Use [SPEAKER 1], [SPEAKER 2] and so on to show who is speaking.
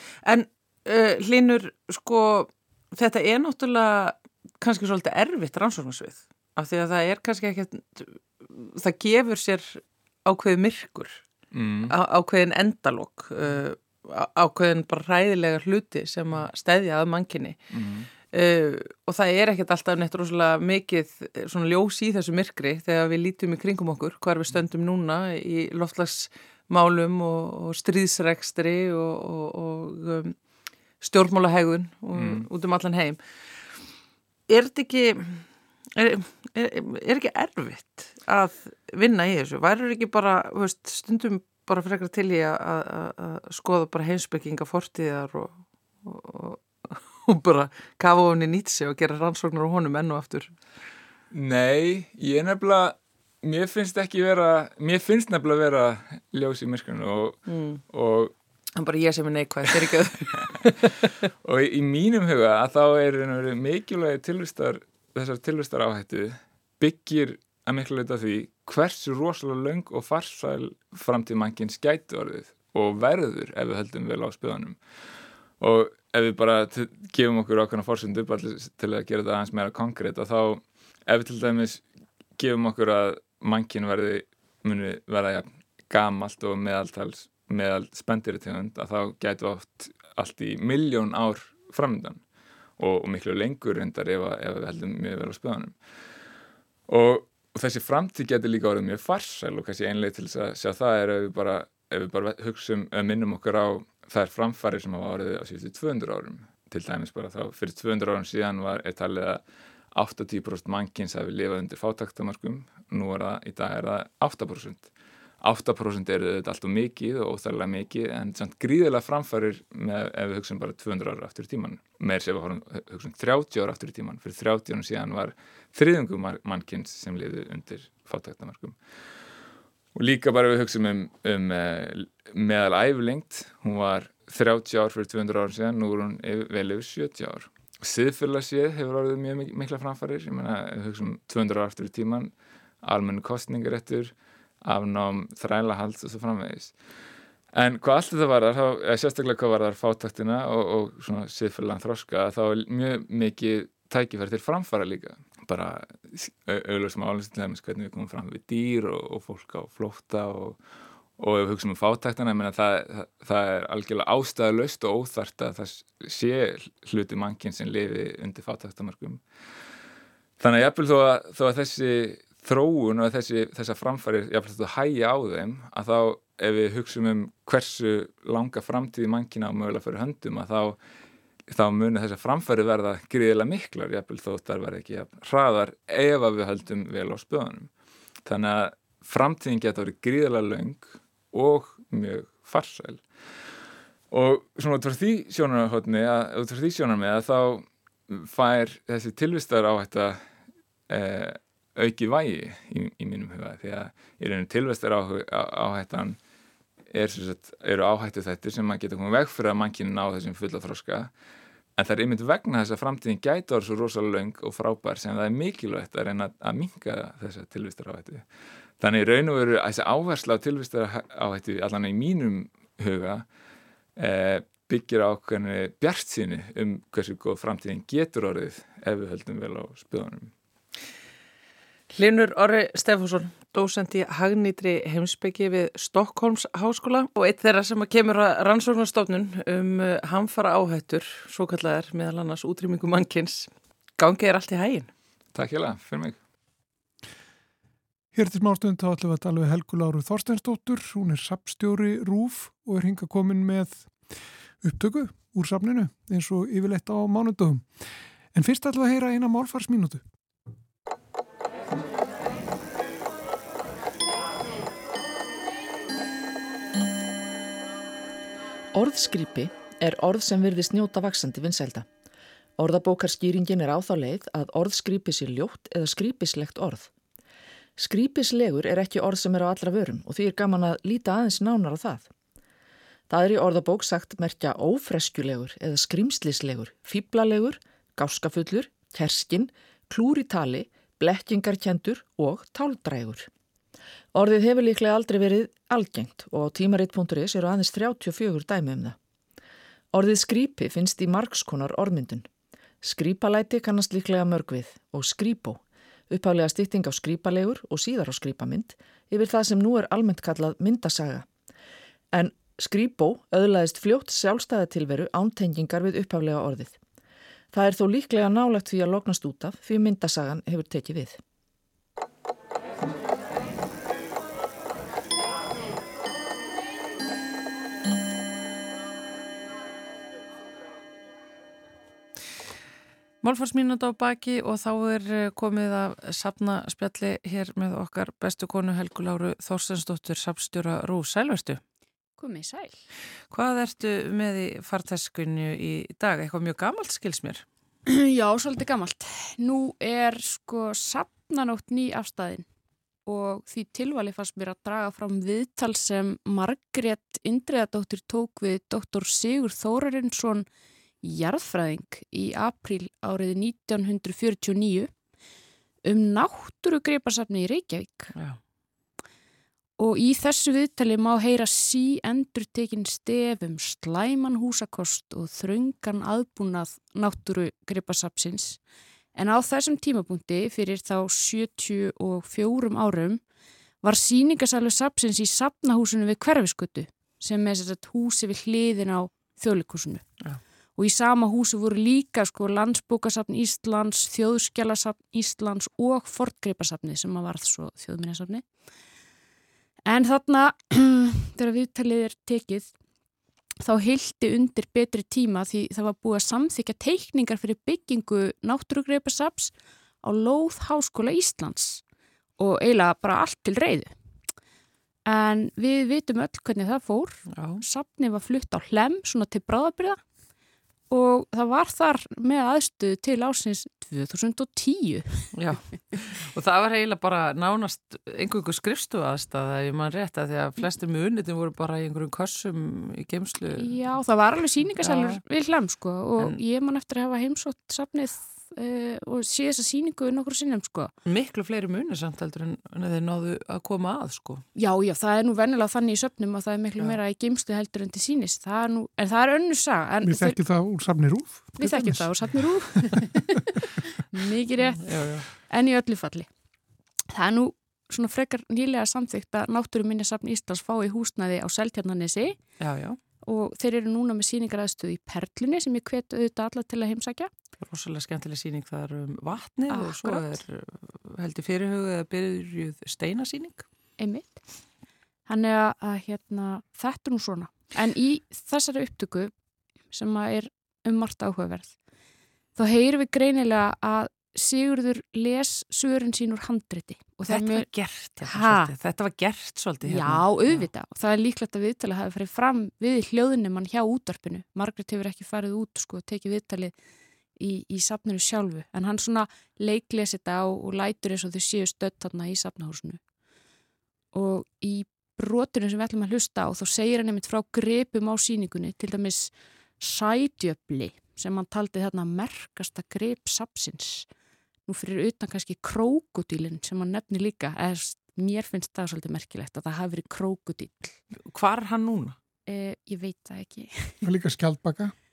[SPEAKER 1] En uh, hlinur, sko, þetta er náttúrulega kannski svolítið erfitt rannsóknarsvið af því að það er kannski ekkert, það gefur sér ákveði myrkur,
[SPEAKER 2] Mm.
[SPEAKER 1] ákveðin endalók, uh, ákveðin bara ræðilega hluti sem að stæðja að mannkinni.
[SPEAKER 2] Mm.
[SPEAKER 1] Uh, og það er ekkert alltaf neitt rosalega mikið eh, svona ljós í þessu myrkri þegar við lítum í kringum okkur hvar við stöndum núna í loftlagsmálum og, og stríðsrekstri og, og, og um, stjórnmálahegðun og,
[SPEAKER 2] Mm.
[SPEAKER 1] út um allan heim er þetta ekki er, er, er ekki erfitt að vinna í þessu værið ekki bara veist, stundum bara frekar til í að, skoða bara heimsbygginga fortíðar og, og, og bara kafa ofan í nýtsi og gera rannsóknar á honum enn og aftur
[SPEAKER 2] Nei, ég nefnilega mér finnst ekki vera mér finnst nefnilega vera ljós í myrkrinu og,
[SPEAKER 1] mm.
[SPEAKER 2] og,
[SPEAKER 1] en bara ég sem er neikvæð þeir ekki að
[SPEAKER 2] og í, mínum huga að þá er mikilvægi tilvistar þessar tilvistar áhættu byggir að miklu leita því hversu rosalega löng og farsæl framtíð mannkinn skæti orðið og verður ef við höldum vel á spöðunum og ef við bara gefum okkur ákveðna fórsundu bara til að gera þetta aðeins meira konkrétt að þá ef við til dæmis gefum okkur að mannkinn verði muni verða ja, gamalt og meðaltals meðal spendiri tegund að þá gætu oft allt í miljón ár framöndan og, og miklu lengur reyndar ef, ef við heldum mjög vel á spöðunum. Og, og þessi framtíð getur líka orðið mjög farsæl og kannski einlega til þess að sjá það er ef við bara, ef við bara hugsum, minnum okkur á þær framfæri sem hafa orðið á síðustu 200 árum. Til dæmis bara þá fyrir 200 árum síðan var eitt talið að 80% mannkins hafi lifað undir fátaktamarkum nú er það, í dag er það 8% 8% eru þetta alltaf mikið og óþærlega mikið en samt gríðilega framfærir með, ef við hugsaum bara 200 ára aftur í tíman með þess að við hugsaum 30 ára aftur í tíman fyrir 30 árum síðan var þriðungum mannkins sem lifið undir fátaktamarkum og líka bara við hugsaum um, um uh, meðal æflengt hún var 30 ár fyrir 200 árum síðan nú er hún vel yfir 70 ár. Siðfélagsið hefur orðið mjög mik mikla framfærir ég meina, ef við hugsaum 200 ára aftur í tíman almennu kostningaréttur afnám þrælahalds og svo framvegis. En hvað allt þetta var þar, sérstaklega hvað var þar fátaktina og, og svona siðfélagan þroska þá er mjög mikið tækifæri til framfæra líka. Bara auðvitað sem dæmis hvernig við komum fram við dýr og, og fólk á flótta og, og ef við hugsaum um fátaktina meina, það, það, það er algjörlega ástæðalaust og óþart að það sé hluti mannkinn sem lifi undir fátaktamarkum þannig að jafnvel þó að, þó að þessi þróun og þessi, þessa framfæri þetta hægja á þeim að þá ef við hugsaum um hversu langa framtíði mannkina á mögulega fyrir höndum að þá, þá muni þessa framfæri verða gríðilega miklar jafnvel þó þar verða ekki jafn hraðar ef að við höldum vel á spöðunum. Þannig að framtíðin geta verið gríðilega löng og mjög farsæl. Og svona út frá því sjónarhóttni að út frá því sjónarmið að þá fær þessi tilvistar áhætta eh, auki vægi í, í mínum huga því að í rauninu tilvistar áhættan er, sagt, eru áhættu þetta sem maður getur komið veg fyrir að mannkinn ná þessum fulla þroska en það er einmitt vegna þess að framtíðin gæti orð svo rosalega löng og frábær sem það er mikilvægt að reyna að minka þessa tilvistar áhættu þannig raun og veru að þessi áhersla á tilvistar áhættu allan í mínum huga eh, byggir á hvernig bjart síni um hversu góð framtíðin getur orðið ef við höldum vel á spöðunum
[SPEAKER 1] Linur Orri Stefánsson, dósend í hagnýtri heimsbyggi við Stokkólms háskóla og eitt þeirra sem kemur að rannsóknarstofnun um uh, hamfara áhættur, svo kallar meðal annars útrýmingu mannkins. Gangið er allt í hægin.
[SPEAKER 2] Takk hjá það, fyrir mig.
[SPEAKER 3] Hér til smástund þá ætlum við að tala við Helgu Láru Þorsteinsdóttur, hún er sapstjóri RÚF og er hinga komin með upptöku úr sapninu eins og yfirleitt á mánundöfum. En fyrst ætlum við að heyra eina málfarsmínútu.
[SPEAKER 4] Orðskripi er orð sem virðist njóta vaksandi vinsælda. Orðabókarskýringin er á þá leið að orðskripi sér ljótt eða skripislegt orð. Skripislegur er ekki orð sem er á allra vörum og því er gaman að líta aðeins nánar á það. Það er í orðabók sagt merkja ófreskjulegur eða skrimslislegur, fýblalegur, gáskafullur, kerskinn, klúritali, blekkingarkendur og táldrægur. Orðið hefur líklega aldrei verið algengt og tímaritt.is eru aðeins 34 dæmi um það. Orðið skrýpi finnst í margskonar ormyndun. Skrýpalæti kannast líklega mörgvið og skrýpó, upphálega stýtting á skrýpalegur og síðar á skrýpamynd yfir það sem nú er almennt kallað myndasaga. En skrýpó öðlaðist fljótt sjálfstæðatilveru ántengingar við upphálega orðið. Það er þó líklega nálagt því að loknast út af því myndasagan hefur tekið við.
[SPEAKER 1] Málfarsmínut á baki og þá er eh, komið að sapna spjalli hér með okkar bestu konu Helgu Láru Þorsensdóttur, sapstjóra Rú. Sælverstu?
[SPEAKER 5] Komið sæl.
[SPEAKER 1] Hvað ertu með í farteskunni í dag? Eitthvað mjög gamalt skils mér?
[SPEAKER 5] Já, svolítið gamalt. Nú er sko sapnanótt ný afstæðin og því tilvali fannst mér að draga fram viðtal sem Margrét Indriðadóttir tók við doktor Sigur Þórarinsson jarðfræðing í april árið 1949 um náttúrugreipasafni í Reykjavík.
[SPEAKER 1] Já.
[SPEAKER 5] Og í þessu viðtali má heyra sí endur tekin stefum slæman húsakost og þröngan aðbúnað náttúrugreipasafsins en á þessum tímapunkti fyrir þá 74 árum var síningasalur sapsins í sapnahúsinu við hverfiskötu sem er húsi við hliðin á þjóðlikúsinu.
[SPEAKER 1] Já.
[SPEAKER 5] Og í sama húsi voru líka sko landsbókasafn Íslands, þjóðskjálasafn Íslands og fortgreipasafni sem að varð svo þjóðminnesafni. En þarna, þegar viðtalið er tekið, þá hildi undir betri tíma því það var búið að samþykja teikningar fyrir byggingu náttúrugreipasafs á Lóð Háskóla Íslands og eiginlega bara allt til reyðu. En við vitum öll hvernig það fór.
[SPEAKER 1] Já.
[SPEAKER 5] Safni var flutt á hlem, svona til bráðabyrða og það var þar með aðstuð til ásins 2010.
[SPEAKER 1] Já, og það var eiginlega bara nánast einhverju skrifstu aðstæða ef mann rétt að því að flestir munitin voru bara í einhverjum kössum í geimslu.
[SPEAKER 5] Já, það var alveg síningasælur
[SPEAKER 1] Já.
[SPEAKER 5] við hlem sko og
[SPEAKER 1] En-
[SPEAKER 5] ég man eftir að hafa heimsótt safnið uh, og sé þessa síningu nokkur sinnum sko.
[SPEAKER 1] Miklu fleiri munir samt heldur en en þeir náðu að koma að sko.
[SPEAKER 5] Já, já, það er nú vennilega þannig í söfnum að það er miklu
[SPEAKER 1] Já.
[SPEAKER 5] meira í geimslu heldur en til sínis. Það er nú, en það er önnur saga. en
[SPEAKER 3] Við þekkjum það úr safni rúf.
[SPEAKER 5] Við þekkjum það og safnir úr. Mikið rétt.
[SPEAKER 1] Já, já.
[SPEAKER 5] En í öllu falli. Það er nú svona frekar nýlega samþygt að Náttúruminjasafn Íslands fái húsnæði á Seltjarnanesi
[SPEAKER 1] Já, já,
[SPEAKER 5] og þeir eru núna með síningaræðstöð í Perlunni sem ég hvet auðvitað alla til að heimsækja.
[SPEAKER 1] rosalega skemmtileg síning það er um vatnið og svo er uh, heldur fyrirhugið að byrjuð steinasíning.
[SPEAKER 5] einmitt. Þannig að, að hérna, þetta er nú svona. En í þessari upptöku sem er um margt áhugaverð, þá heyrum við greinilega að Sigurður les sögurinn sín úr handriti.
[SPEAKER 1] Þetta
[SPEAKER 5] mjög-
[SPEAKER 1] var gert, hérna, þetta var gert svolítið.
[SPEAKER 5] Já,
[SPEAKER 1] hérna.
[SPEAKER 5] auðvitað. Og það er líklegt að viðtalið hafi farið fram við hljóðunumann hjá útvarpinu. Margrét hefur ekki farið út sko, og tekið viðtalið í, í safninu sjálfu. En hann svona leikles þetta og, og lætur eins og þau séu stödd þarna í safnahúsinu. Og í brotinu sem við ætlum að hlusta á þá segir hann einmitt frá grepum á síningunni til dæmis sædjöfli sem hann taldi þarna merkasta grep sapsins. Nú fyrir utan kannski krókudílinn sem hann nefnir líka, eða mér finnst það svolítið merkilegt að það hafi verið krókudíl.
[SPEAKER 1] Hvar er hann núna?
[SPEAKER 5] Eh, ég veit það ekki.
[SPEAKER 3] Og líka skjaldbaka.